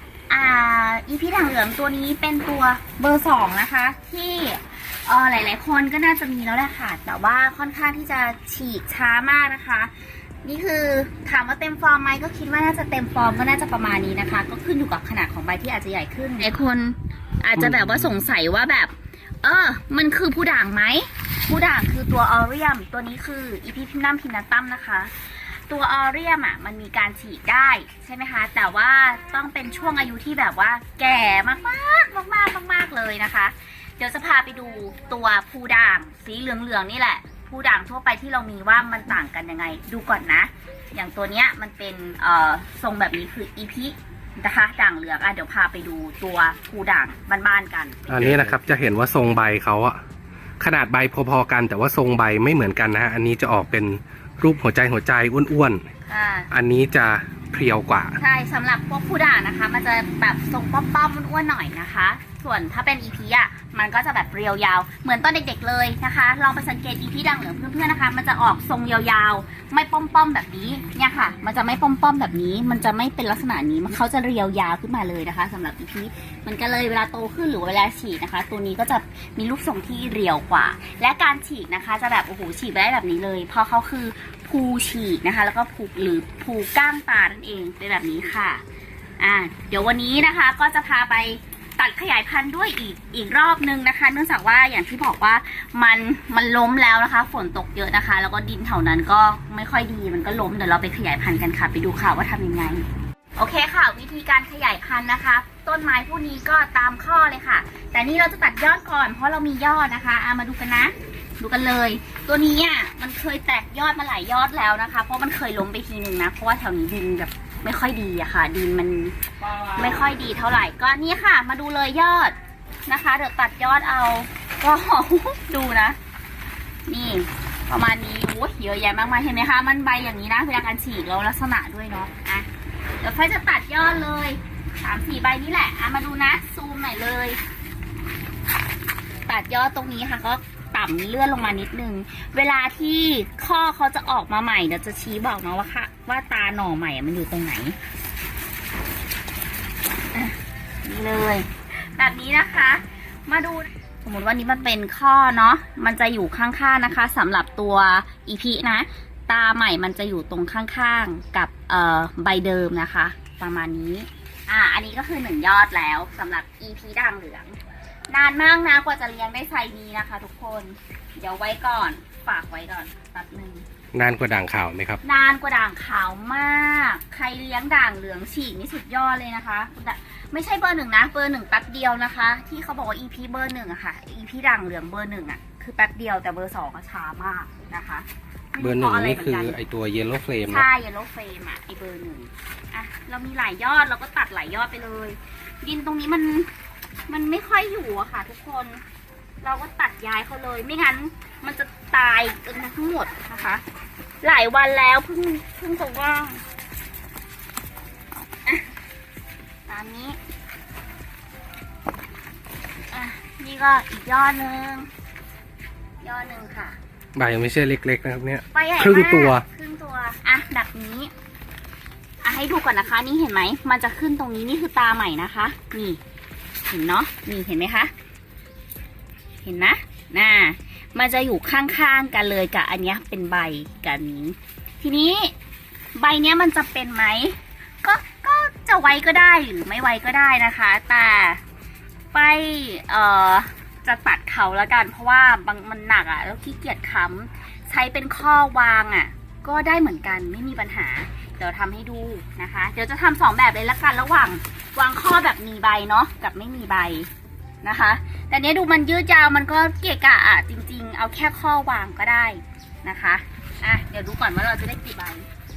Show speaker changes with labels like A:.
A: อ่า EP ด่างเหลืองตัวนี้เป็นตัวเบอร์สองนะคะ ที่เออหลาย ๆ คนก็น่าจะมีแล้วแหละค่ะ แต่ว่าค่อนข้างที่จะฉีกช้ามากนะคะ นี่คือถามว่าเต็มฟอร์มไหมก็คิดว่าน่าจะเต็มฟอร์มก็น่าจะประมาณนี้นะคะ ก็ขึ้นอยู่กับขนาดของใบที่อาจจะใหญ่ขึ้นหลายคนอาจจะแบบว่าสงสัยว่าแบบ เออ มันคือผู้ด่างไหมผู้ด่างคือตัวออเรียม ตัวนี้คืออีพีพิมนัมพินาตัมนะคะ ตัวออเรียมอะมันมีการฉีกได้ใช่ไหมคะ แต่ว่าต้องเป็นช่วงอายุที่แบบว่าแก่มากมากมากมากมากๆมากๆเลยนะคะ เดี๋ยวจะพาไปดูตัวภูด่างสีเหลืองๆนี่แหละภูด่างทั่วไปที่เรามีว่ามันต่างกันยังไง ดูก่อนนะ อย่างตัวเนี้ยมันเป็นเอ่อทรงแบบนี้คืออีพีนะคะด่างเหลืองอะเดี๋ยวพาไปดูตัวภูด่างบ้านๆกัน
B: อันนี้นะครับจะเห็นว่าทรงใบเขาอะขนาดใบพอๆกัน แต่ว่าทรงใบไม่เหมือนกันนะฮะอันนี้จะออกเป็น รูปหัวใจหัวใจอ้วน
A: ค่ะ
B: ๆ อันนี้จะเพรียวกว่า
A: ใช่สำหรับพวกผู้ด่างนะคะ มันจะแบบทรงป้อมๆอ้วนๆหน่อยนะคะ ส่วนถ้าเป็น EP อะมันก็จะแบบเรียวยาว เหมือนตอนเด็กๆเลยนะคะ ลองไปสังเกต EP ด่างเหลืองเพื่อนๆนะคะ มันจะออกทรงยาวๆ ไม่ป้อมๆแบบนี้เนี่ยค่ะ มันจะไม่ป้อมๆแบบนี้ มันจะไม่เป็นลักษณะนี้มันเขาจะเรียวยาวขึ้นมาเลยนะคะสำหรับ EP มันก็เลยเวลาโตขึ้นหรือเวลาฉีกนะคะ ตัวนี้ก็จะมีรูปทรงที่เรียวกว่า และการฉีกนะคะ จะแบบโอ้โหฉีกไปได้แบบนี้เลย เพราะเขาคือภูฉีกนะคะ แล้วก็ภูกหรือภูก้างตานั่นเองเป็นแบบนี้ค่ะอ่าเดี๋ยววันนี้นะคะก็จะพาไป ตัดขยายพันธุ์ด้วยอีกอีกรอบนึงนะคะ เนื่องจากว่าอย่างที่บอกว่ามันมันล้มแล้วนะคะ ฝนตกเยอะนะคะ แล้วก็ดินแถวนั้นก็ไม่ค่อยดีมันก็ล้มเดี๋ยวเราไปขยายพันธุ์กันค่ะ ไปดูค่ะว่าทำยังไง โอเคค่ะ วิธีการขยายพันธุ์นะคะ ต้นไม้พวกนี้ก็ตามข้อเลยค่ะ แต่นี่เราจะตัดยอดก่อน เพราะเรามียอดนะคะอามาดูกันนะดูกันเลย ตัวนี้อะมันเคยแตกยอดมาหลายยอดแล้วนะคะ เพราะมันเคยล้มไปทีหนึ่งนะ เพราะว่าแถวนี้ดินแบบ ไม่ค่อยดีอะค่ะ ดินมันไม่ค่อยดีเท่าไหร่ก็นี่ค่ะ มาดูเลยยอดนะคะ เดี๋ยวตัดยอดเอา ก็ดูนะ นี่ ประมาณนี้โอ้เยอะแยะมากมายเห็นไหมคะ มันใบอย่างนี้นะเวลาการฉีกแล้วลักษณะด้วยเนาะอะเดี๋ยวค่อยจะตัดยอดเลยสามสี่ใบนี้แหละอะมาดูนะ ซูมหน่อยเลย ตัดยอดตรงนี้ค่ะก็ ต่ำเลื่อนลงมานิดนึง เวลาที่ข้อเขาจะออกมาใหม่เดี๋ยวจะชี้บอกเนาะว่าค่ะ ว่าตาหน่อใหม่มันอยู่ตรงไหนนี่เลย แบบนี้นะคะ มาดูสมมติว่านี้มันเป็นข้อเนาะมันจะอยู่ข้างๆนะคะสำหรับตัวอีพีนะ ตาใหม่มันจะอยู่ตรงข้างๆกับเอ่อใบเดิมนะคะ ประมาณนี้อ่าอันนี้ก็คือหนึ่งยอดแล้วสำหรับ EP ด่างเหลือง นานมากนะกว่าจะเลี้ยงได้ไซส์นี้นะคะ ทุกคน เดี๋ยวไว้ก่อน ฝากไว้ก่อนแป๊บหนึ่ง
B: นานกว่าด่างขาวไหมครับ
A: นานกว่าด่างขาวมาก ใครเลี้ยงด่างเหลืองฉีกนี่สุดยอดเลยนะคะด่าไม่ใช่เบอร์หนึ่งนะ เบอร์หนึ่งแป๊บเดียวนะคะ ที่เขาบอกว่า EP เบอร์หนึ่งอะค่ะ EP ด่างเหลืองเบอร์หนึ่งอะคือแป๊บเดียวแต่เบอร์สองก็ช้ามากนะคะ
B: เบอร์หนึ่ง
A: ไม่
B: นี่
A: พาะะ
B: คือ
A: เหมืกั
B: ไอตัวเยลโล่เฟลมนะ
A: ใช่เยลโลเฟมอะไอเบอร์หนึ่งอะเรามีหลายยอดเราก็ตัดหลายยอดไปเลย ดินตรงนี้มัน มันไม่ค่อยอยู่อะค่ะ ทุกคน เราก็ตัดย้ายเขาเลย ไม่งั้นมันจะตายกันทั้งหมดนะคะ หลายวันแล้วเพิ่งเพิ่งจะว่างอะตามนี้อะนี่ก็อีกยอดหนึ่งยอดหนึ่งค่ะ
B: ใบไม่ใช่เล็กๆนะครับเนี่ย
A: ใบใหญ่
B: ครึ่ง
A: มาก
B: ตัว
A: ครึ่งตัวอะแบบนี้อะให้ดูก่อนนะคะ นี่เห็นไหมมันจะขึ้นตรงนี้นี่คือตาใหม่นะคะ นี่เห็นเนาะนี่เห็นไหมคะเห็นนะน่ามันจะอยู่ข้างๆกันเลยกับอันนี้เป็นใบกับอันนี้ ทีนี้ใบเนี้ยมันจะเป็นไหมก็ก็จะไว้ก็ได้หรือไม่ไว้ก็ได้นะคะ แต่ไปเอ่อจะตัดเขาแล้วกัน เพราะว่าบางมันหนักอะ่ะแล้วขี้เกียจค้ำใช้เป็นข้อวางอะ่ะ ก็ได้เหมือนกันไม่มีปัญหา เดี๋ยวทำให้ดูนะคะ เดี๋ยวจะทำสองแบบเลยละกันระหว่างวางข้อแบบมีใบเนาะกับไม่มีใบนะคะ แต่เนี้ยดูมันยืดยาวมันก็เกะกะอะจริง ๆ เอาแค่ข้อวางก็ได้นะคะอะเดี๋ยวดูก่อนว่าเราจะได้กี่ใบ